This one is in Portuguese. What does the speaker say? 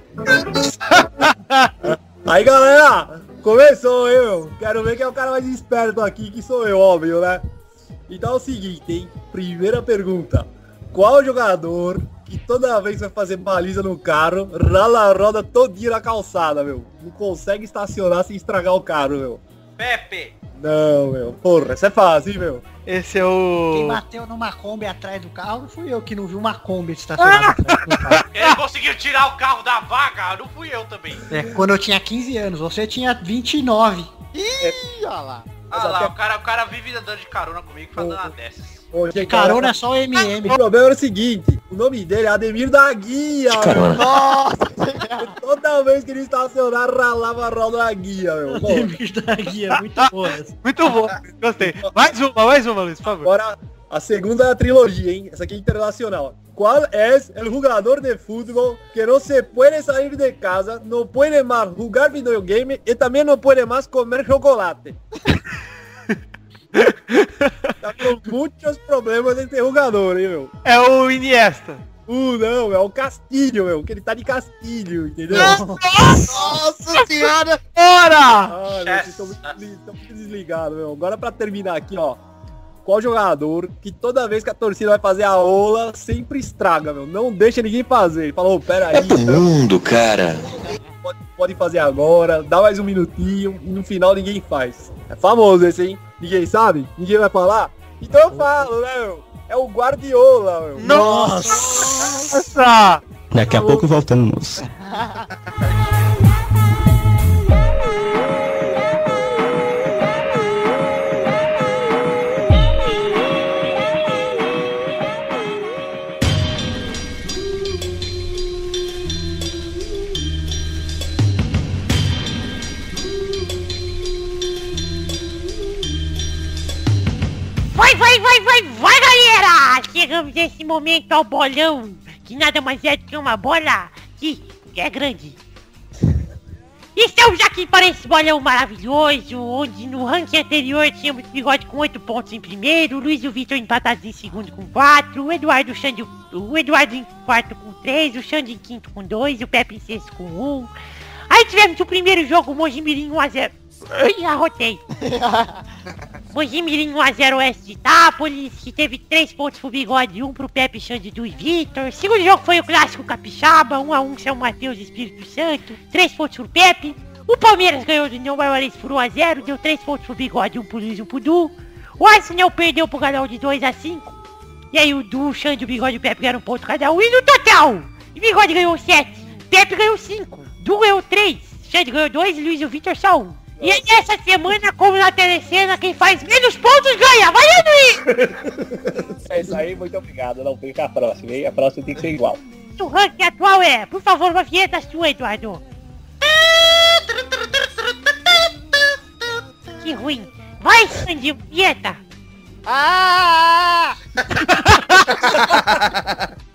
Aí, galera, começou, hein? Quero ver quem é o cara mais esperto aqui, que sou eu, óbvio, né? Então é o seguinte, hein? Primeira pergunta. Qual jogador que toda vez vai fazer baliza no carro, rala a roda todinha na calçada, meu? Não consegue estacionar sem estragar o carro, meu. Pepe. Não, meu. Porra, essa é fácil, hein, meu? Esse é Quem o... bateu numa Kombi atrás do carro fui eu que não vi uma Kombi estacionada atrás do carro. Ele conseguiu tirar o carro da vaga, não fui eu também. É, quando eu tinha 15 anos, você tinha 29. Ih, olha lá. Ah lá, o cara, o cara vive andando de carona comigo fazendo uma dessas. Hoje, Carona é só o MM. O problema era o seguinte, o nome dele é Ademir da Guia, meu. Nossa, Toda vez que ele estacionar, ralava a roda da guia, meu. Ademir da Guia, muito boa. essa. Muito bom. Gostei. Mais uma, mais uma, Luiz, por favor. agora a segunda é a trilogia, hein? Essa aqui é internacional. Qual é o jogador de futebol que não se pode sair de casa, não pode mais jogar videogame e também não pode mais comer chocolate? tá com muitos problemas esse jogador, hein, meu? É o Iniesta. Uh, não, é o Castilho, meu, que ele tá de Castilho, entendeu? Nossa senhora! Bora! Ah, muito, desligados, meu. Agora pra terminar aqui, ó. Qual jogador que toda vez que a torcida vai fazer a ola, sempre estraga, meu? Não deixa ninguém fazer. Ele falou, pera aí, então, mundo, cara. pode, pode fazer agora, dá mais um minutinho e no final ninguém faz. É famoso esse, hein? Ninguém sabe? Ninguém vai falar? Então eu falo, né, meu? É o Guardiola, meu. Nossa! Daqui a pouco voltamos. momento ao bolão, que nada mais é do que uma bola que é grande. Estamos aqui para esse bolão maravilhoso, onde no ranking anterior tínhamos o Bigode com 8 pontos em primeiro, o Luiz e o Vitor empatados em segundo com 4, o Eduardo, o, Xande, o Eduardo em quarto com 3, o Xande em quinto com 2, o Pepe em sexto com 1. Aí tivemos o primeiro jogo, Mojimirim 1x0. Ai, arrotei. Mojimirim 1x0 Oeste de Itápolis, que teve 3 pontos pro Bigode, 1 pro Pepe, Xande, e Vitor. Segundo jogo foi o clássico Capixaba, 1x1 São Mateus e Espírito Santo, 3 pontos pro Pepe. O Palmeiras ganhou do União Baiarense por 1x0, deu 3 pontos pro Bigode, 1 pro Luiz e 1 pro Du. O Arsenal perdeu pro Gadal de 2x5. E aí o Du, o Xande, o Bigode e o Pepe ganharam um ponto cada um. E no total, o Bigode ganhou 7, Pepe ganhou 5, Du ganhou 3, Xande ganhou 2 e Luiz e o Vitor só 1. E aí nessa semana, como na telecena, quem faz menos pontos ganha. Vai, Luiz! É isso aí, muito obrigado. Não perca a próxima, hein? A próxima tem que ser igual. O ranking atual é, por favor, uma vinheta sua, Eduardo. Que ruim. Vai, Sandy, vinheta. Ah!